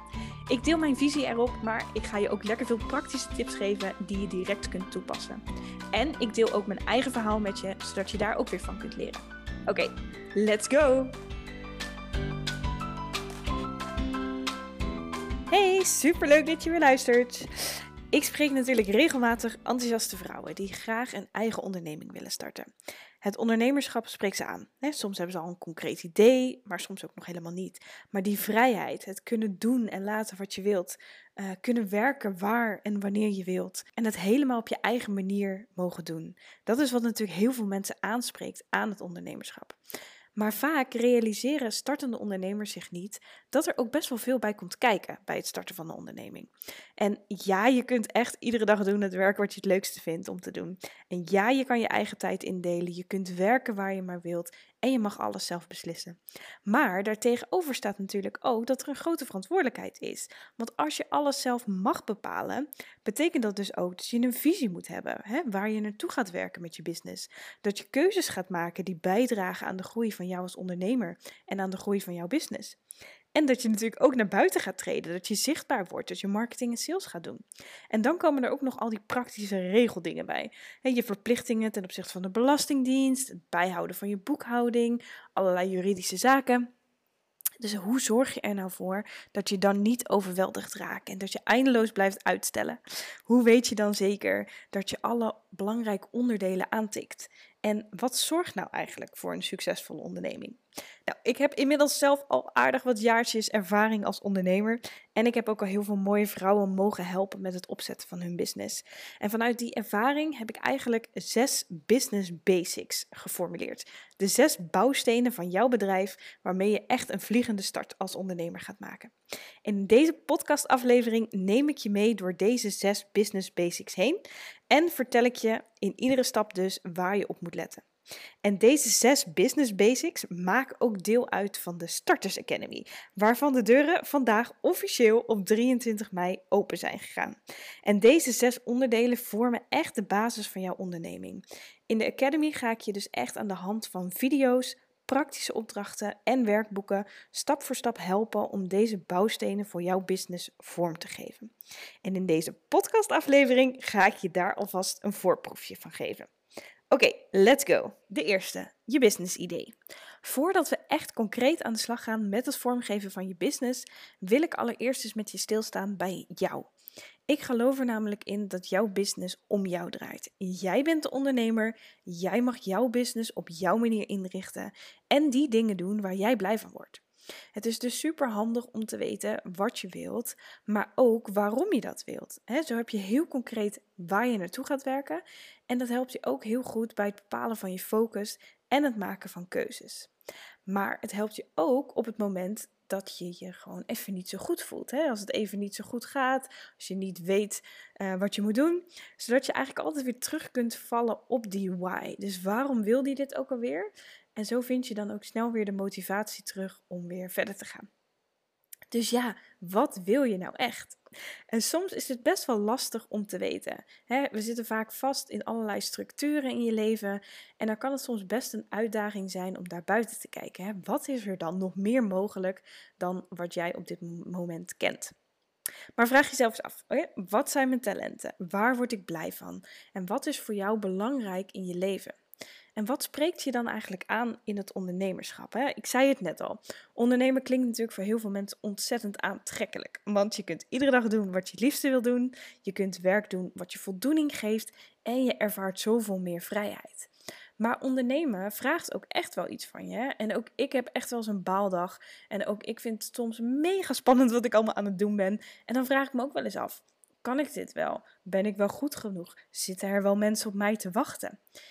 Ik deel mijn visie erop, maar ik ga je ook lekker veel praktische tips geven die je direct kunt toepassen. En ik deel ook mijn eigen verhaal met je, zodat je daar ook weer van kunt leren. Oké, let's go! Hey, superleuk dat je weer luistert. Ik spreek natuurlijk regelmatig enthousiaste vrouwen die graag een eigen onderneming willen starten. Het ondernemerschap spreekt ze aan. Soms hebben ze al een concreet idee, maar soms ook nog helemaal niet. Maar die vrijheid, het kunnen doen en laten wat je wilt, uh, kunnen werken waar en wanneer je wilt en het helemaal op je eigen manier mogen doen. Dat is wat natuurlijk heel veel mensen aanspreekt aan het ondernemerschap. Maar vaak realiseren startende ondernemers zich niet dat er ook best wel veel bij komt kijken bij het starten van een onderneming. En ja, je kunt echt iedere dag doen het werk wat je het leukste vindt om te doen. En ja, je kan je eigen tijd indelen, je kunt werken waar je maar wilt en je mag alles zelf beslissen. Maar daartegenover staat natuurlijk ook dat er een grote verantwoordelijkheid is. Want als je alles zelf mag bepalen, betekent dat dus ook dat je een visie moet hebben hè, waar je naartoe gaat werken met je business. Dat je keuzes gaat maken die bijdragen aan de groei van jou als ondernemer en aan de groei van jouw business. En dat je natuurlijk ook naar buiten gaat treden, dat je zichtbaar wordt, dat je marketing en sales gaat doen. En dan komen er ook nog al die praktische regeldingen bij. je verplichtingen ten opzichte van de Belastingdienst, het bijhouden van je boekhouding, allerlei juridische zaken. Dus hoe zorg je er nou voor dat je dan niet overweldigd raakt en dat je eindeloos blijft uitstellen? Hoe weet je dan zeker dat je alle belangrijke onderdelen aantikt? En wat zorgt nou eigenlijk voor een succesvolle onderneming? Nou, ik heb inmiddels zelf al aardig wat jaartjes ervaring als ondernemer. En ik heb ook al heel veel mooie vrouwen mogen helpen met het opzetten van hun business. En vanuit die ervaring heb ik eigenlijk zes business basics geformuleerd. De zes bouwstenen van jouw bedrijf waarmee je echt een vliegende start als ondernemer gaat maken. In deze podcastaflevering neem ik je mee door deze zes business basics heen. En vertel ik je in iedere stap dus waar je op moet letten. En deze zes business basics maken ook deel uit van de Starters Academy, waarvan de deuren vandaag officieel op 23 mei open zijn gegaan. En deze zes onderdelen vormen echt de basis van jouw onderneming. In de Academy ga ik je dus echt aan de hand van video's, praktische opdrachten en werkboeken stap voor stap helpen om deze bouwstenen voor jouw business vorm te geven. En in deze podcastaflevering ga ik je daar alvast een voorproefje van geven. Oké, let's go. De eerste, je business idee. Voordat we echt concreet aan de slag gaan met het vormgeven van je business, wil ik allereerst eens met je stilstaan bij jou. Ik geloof er namelijk in dat jouw business om jou draait. Jij bent de ondernemer, jij mag jouw business op jouw manier inrichten en die dingen doen waar jij blij van wordt. Het is dus super handig om te weten wat je wilt, maar ook waarom je dat wilt. zo heb je heel concreet waar je naartoe gaat werken en dat helpt je ook heel goed bij het bepalen van je focus en het maken van keuzes. Maar het helpt je ook op het moment dat je je gewoon even niet zo goed voelt. Hè? Als het even niet zo goed gaat, als je niet weet uh, wat je moet doen. Zodat je eigenlijk altijd weer terug kunt vallen op die why. Dus waarom wil die dit ook alweer? En zo vind je dan ook snel weer de motivatie terug om weer verder te gaan. Dus ja, wat wil je nou echt? En soms is het best wel lastig om te weten. we zitten vaak vast in allerlei structuren in je leven. En dan kan het soms best een uitdaging zijn om daar buiten te kijken. Wat is er dan nog meer mogelijk dan wat jij op dit moment kent? Maar vraag jezelf eens af: wat zijn mijn talenten? Waar word ik blij van? En wat is voor jou belangrijk in je leven? En wat spreekt je dan eigenlijk aan in het ondernemerschap? Hè? Ik zei het net al. Ondernemen klinkt natuurlijk voor heel veel mensen ontzettend aantrekkelijk. Want je kunt iedere dag doen wat je het liefste wil doen. Je kunt werk doen wat je voldoening geeft. En je ervaart zoveel meer vrijheid. Maar ondernemen vraagt ook echt wel iets van je. En ook ik heb echt wel eens een baaldag. En ook ik vind het soms mega spannend wat ik allemaal aan het doen ben. En dan vraag ik me ook wel eens af kan ik dit wel? Ben ik wel goed genoeg? Zitten er wel mensen op mij te wachten?